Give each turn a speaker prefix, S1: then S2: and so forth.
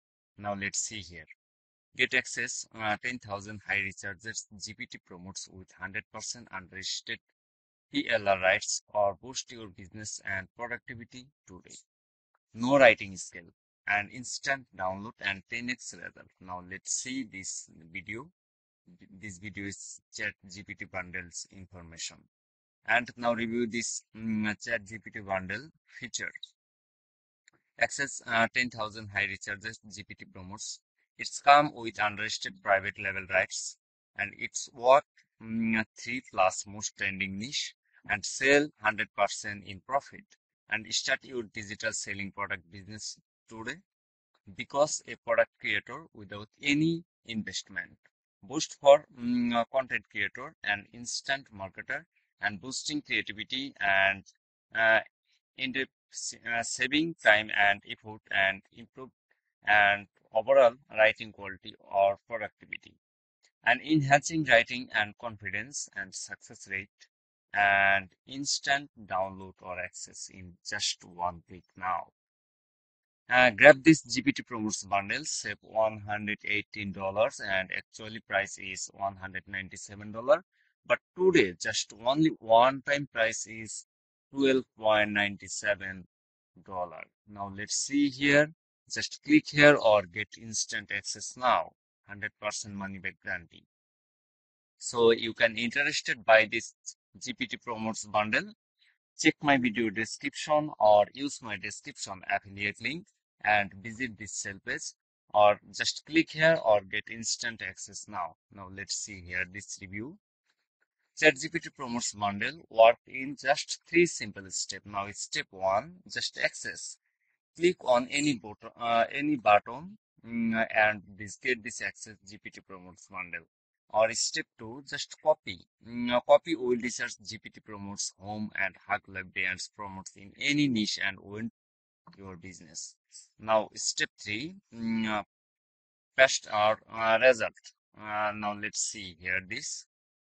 S1: Now let's see here. Get access uh, 10,000 high recharges GPT promotes with 100% unrestricted PLR rights or boost your business and productivity today. No writing skill and instant download and 10x result. Now let's see this video. This video is chat GPT bundles information. And now review this um, chat GPT bundle feature. Access uh, 10,000 high recharges GPT promotes. It's come with unrestricted private level rights and it's worth um, 3 plus most trending niche and sell 100% in profit and start your digital selling product business today because a product creator without any investment. Boost for um, content creator and instant marketer and boosting creativity and uh, in the uh, saving time and effort and improve and overall writing quality or productivity and enhancing writing and confidence and success rate and instant download or access in just one click now. Uh, grab this GPT Promotes bundle, save $118 and actually price is $197. But today, just only one time price is $12.97. Now let's see here. Just click here or get instant access now. 100% money back guarantee. So you can interested by this GPT Promotes bundle. Check my video description or use my description affiliate link and visit this sale page or just click here or get instant access now. Now let's see here this review. ChatGPT promotes bundle work in just three simple steps. Now step one, just access. Click on any button, uh, any button mm, and this get this access GPT promotes bundle. Or step two, just copy. Mm, copy will research GPT promotes home and Hug Live Dance promotes in any niche and win your business. Now step three, mm, uh, paste our uh, result. Uh, now let's see here this.